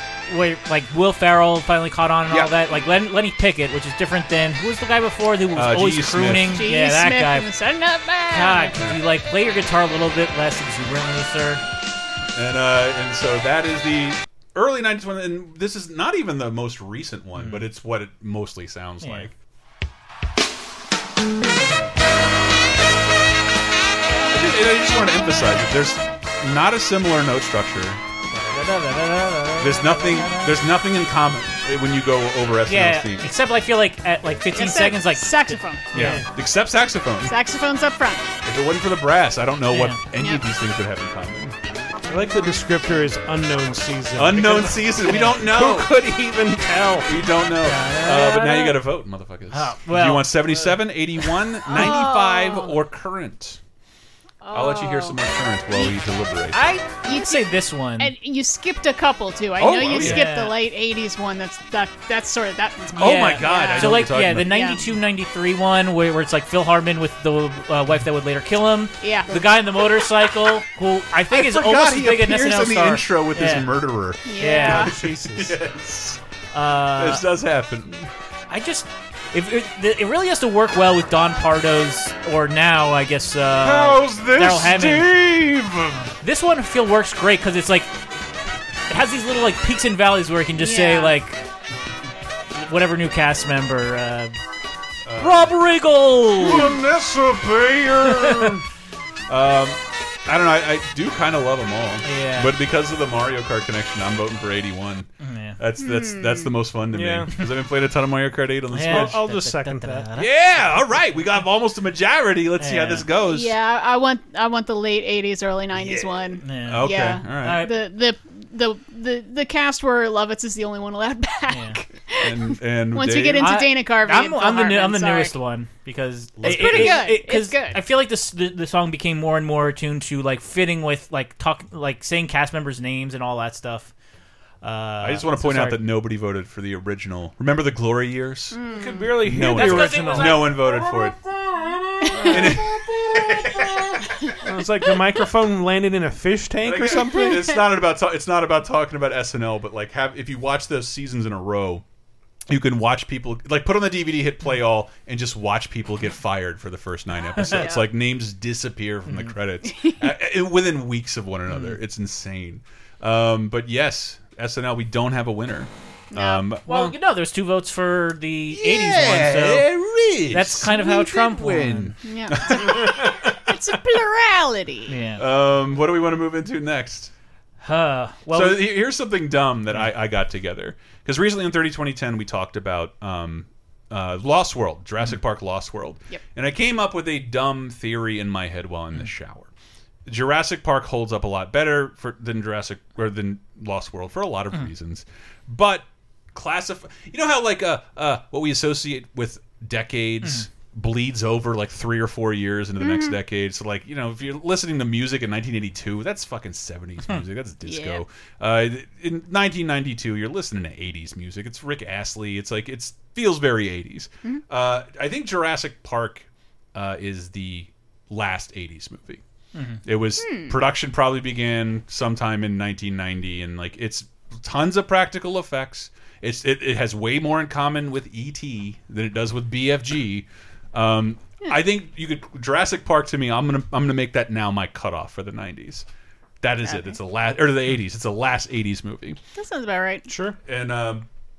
where like Will Ferrell finally caught on and Yeah. all that. Like Len, Lenny Pickett, which is different than who was the guy before who was Uh, always G.E. Smith. crooning. G.E. Yeah, that Smith guy. and the Sun Up God, Band. could you like play your guitar a little bit less exuberantly, sir? And uh, and so that is the early '90s one, and this is not even the most recent one, but hmm. it's what it mostly sounds Yeah. like. And I just want to emphasize that there's not a similar note structure. There's nothing. There's nothing in common when you go over SNL's Yeah, theme. except I feel like at like 15 Except seconds, like saxophone. Yeah, except saxophone. Saxophone's up front. If it wasn't for the brass, I don't know what any Yeah. of these things would have in common. I like the descriptor is unknown season. Unknown Because season. We don't know. Who could even tell? We don't know. Uh, but now you got to vote, motherfuckers. Oh, Do you want 77, 81, 95, or current? I'll let you hear some more current while we deliberate. I you'd say this one. And you skipped a couple too. I Oh, know you oh, yeah. skipped the late '80s one. That's that. That's sort of that. one's Oh my God, I know so what like you're yeah, talking the about. 92 93 one where, where it's like Phil Hartman with the uh, wife that would later kill him. Yeah. The guy in the motorcycle who I think I is forgot almost he as big an appears SNL in the star. intro with yeah. his murderer. Yeah. Jesus. Yes. Uh, this does happen. I just if it, it really has to work well with Don Pardo's or now I guess uh, How's this, Steve? This one feel works great because it's like it has these little like peaks and valleys where it can just say like whatever new cast member. Uh, Rob Riggle. Vanessa Bayer. Um, I don't know. I, I do kind of love them all. Yeah. But because of the Mario Kart connection, I'm voting for 81. Yeah. That's that's that's the most fun to Yeah. me because I've been playing a ton of Mario Kart 8 on the Yeah. Switch. I'll just second that. Yeah, all right. We got almost a majority. Let's see how Yeah. this goes. Yeah, I want I want the late '80s, early '90s one. Yeah. Okay. Yeah. All right. Alright. The the the the the cast where Lovitz is the only one allowed back. And and Once Dave? we get into I- Dana Carvey, I'm, and Phil I'm the new, Hartman, I'm the sorry. newest one because It's pretty good. It's 'cause good. I feel like this the, the song became more and more attuned to like fitting with like talk like saying cast members' names and all that stuff. Uh, I just want to point out that nobody voted for the original. Remember the glory years? Hmm. You could barely hear No the one, That's 'cause it original. was no one voted for it. And it- It was like the microphone landed in a fish tank or something. It's not about ta- it's not about talking about SNL, but like have if you watch those seasons in a row, you can watch people like put on the DVD, hit play all, and just watch people get fired for the first nine episodes. Yeah. Like names disappear from the credits uh, uh, within weeks of one another. It's insane. Um, but yes, SNL, we don't have a winner. Um, Well, you know, there's two votes for the '80s yeah, one, so there is. that's kind of how Trump did win. Yeah, it's a, it's a plurality. yeah. Um, what do we want to move into next? Huh. Well, so he- here's something dumb that I, I got together because recently in 30 2010 we talked about um, uh, Lost World, Jurassic Park Lost World, Yep. and I came up with a dumb theory in my head while in the shower. Jurassic Park holds up a lot better for than Jurassic or than Lost World for a lot of reasons, but classify. You know how like uh, uh what we associate with decades bleeds over like three or four years into the next decade. So like you know if you're listening to music in 1982, that's fucking 70s music. That's disco. Uh, in 1992, you're listening to 80s music. It's Rick Astley. It's like it's feels very 80s. Uh, I think Jurassic Park uh, is the last 80s movie. It was production probably began sometime in 1990, and like it's tons of practical effects. It's it, it has way more in common with ET than it does with BFG. Um, I think you could Jurassic Park to me. I'm gonna I'm gonna make that now my cutoff for the 90s. That is it. It's the last or the 80s. It's the last 80s movie. That sounds about right. Sure. And um,